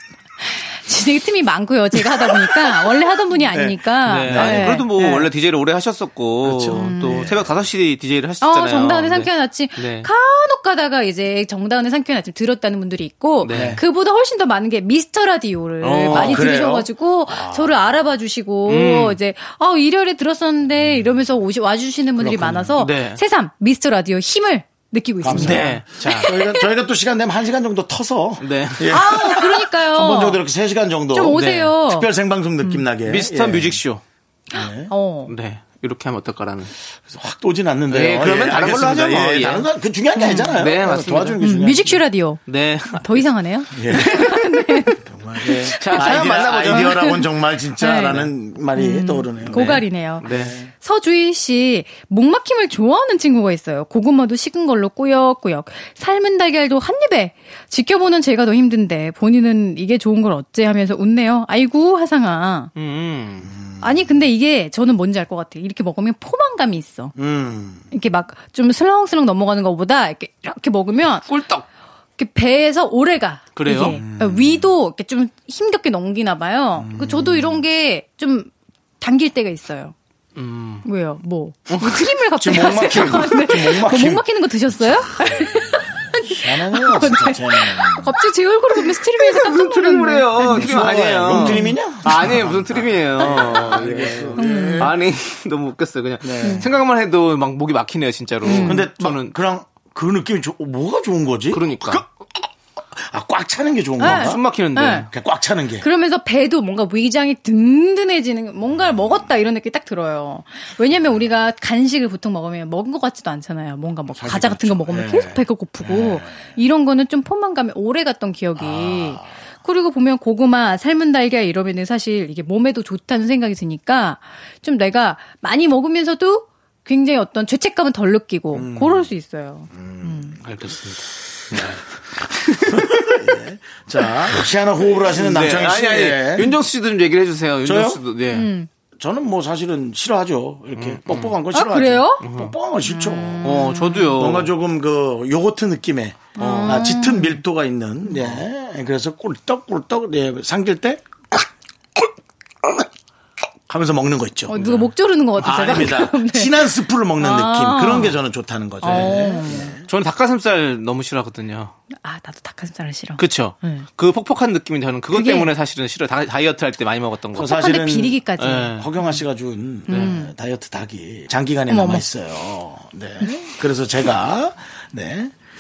진행 틈이 많고요. 제가 하다 보니까 원래 하던 분이 아니니까. 네. 아니, 그래도 뭐 원래 DJ를 오래 하셨었고 그렇죠. 음. 또 새벽 5시 DJ를 하셨잖아요. 어, 정다운의 상쾌한 아침. 네. 간혹 가다가 이제 정다운의 상쾌한 아침 들었다는 분들이 있고, 네. 그보다 훨씬 더 많은 게 미스터 라디오를 어, 많이 그래요? 들으셔가지고, 저를 알아봐 주시고, 이제, 어, 일요일에 들었었는데, 이러면서 오시, 와주시는 분들이 많아서, 네. 새삼 미스터 라디오 힘을 느끼고 있습니다. 네. 자. 저희가, 저희가 또 시간 내면 1시간 정도 터서 네. 아, 한 어. 번 정도 그러니까요. 이렇게 3시간 정도 좀 오세요. 특별 생방송 느낌 음. 나게 미스터 예. 뮤직쇼. 어. 네. 이렇게 하면 어떨까라는. 확 오진 않는데요. 네, 그러면 다른 걸로 알겠습니다. 하죠, 뭐. 예, 예. 다른 건 그 중요한 게 아니잖아요. 네, 맞습니다. 도와주는 게 음, 중요한 뮤직쇼 라디오. 네. 더 이상하네요. 예. 정말, 예. 자, 사연 아이디어, 만나보죠. 아이디어라곤 정말 진짜라는 말이 음. 떠오르네요. 고갈이네요. 네. 서주희 씨, 목막힘을 좋아하는 친구가 있어요. 고구마도 식은 걸로 꾸역꾸역, 삶은 달걀도 한 입에. 지켜보는 제가 더 힘든데, 본인은 이게 좋은 걸 어째 하면서 웃네요. 아이고, 화상아. 음. 아니, 근데 이게 저는 뭔지 알 것 같아요. 이렇게 먹으면 포만감이 있어. 음. 이렇게 막 좀 슬렁슬렁 넘어가는 것보다 이렇게, 이렇게 먹으면 꿀떡. 이렇게 배에서 오래가. 그래요? 이게. 음. 그러니까 위도 이렇게 좀 힘겹게 넘기나 봐요. 그 저도 이런 게 좀 당길 때가 있어요. 왜요? 뭐? 뭐 트림을 갑자기 음. 어, 지금 목 막히는 거, 하세요? 네. 지금 목 뭐 막히는 목 막히는 거 드셨어요? 희한하네요, 진짜. 쟤는. 갑자기 제 얼굴을 보면서 트림에서 깜짝 트림을 놀랐네. 해요. 트림 아니에요. 롱트림이냐? 네. 아, 아니에요. 무슨 트림이에요. 예. 아니, 너무 웃겼어요. 그냥 네. 생각만 해도 막 목이 막히네요, 진짜로. 음. 근데 저는 음. 저는 그냥 그 느낌이 좋- 뭐가 좋은 거지? 그러니까 아, 꽉 차는 게 좋은 건가? 숨 막히는데. 네. 그냥 꽉 차는 게. 그러면서 배도 뭔가 위장이 든든해지는 뭔가를 먹었다 이런 느낌이 딱 들어요. 왜냐면 우리가 간식을 보통 먹으면 먹은 것 같지도 않잖아요. 뭔가 뭐 과자 같은 거 먹으면 예. 계속 배가 고프고 이런 거는 좀 포만감이 오래 갔던 기억이. 아. 그리고 보면 고구마, 삶은 달걀 이러면은 사실 이게 몸에도 좋다는 생각이 드니까 좀 내가 많이 먹으면서도 굉장히 어떤 죄책감은 덜 느끼고 음. 그럴 수 있어요. 알겠습니다. 자, 희한한 호흡을 하시는 남창희 씨. 네. 아니, 아니. 예. 윤정수 씨도 좀 얘기를 해주세요. 윤정수 씨도, 예. 음. 저는 뭐 사실은 싫어하죠. 이렇게 뻑뻑한 걸 싫어하죠. 아, 그래요? 뻑뻑한 건 싫죠. 음. 어, 저도요. 뭔가 조금 그 요거트 느낌의 아, 짙은 밀도가 있는. 예. 그래서 꿀떡꿀떡 예, 삼킬 때 하면서 먹는 거 있죠. 어, 누가 목 조르는 것 아, 같아서 닙니다 방금. 네. 진한 스프를 먹는 아. 느낌. 그런 게 저는 좋다는 거죠. 예. 어. 저는 닭가슴살 너무 싫어하거든요. 아 나도 닭가슴살은 싫어. 그쵸? 그 폭폭한 느낌이 저는 그것 네. 그게- 때문에 사실은 싫어요. 다- 다이어트 할 때 많이 먹었던 거. 그래서 근데 사실은 비리기까지. 예. 허경아 씨가 준 음. 네, 다이어트 닭이 장기간에 어머, 남아 있어요. 네. 그래서 제가 네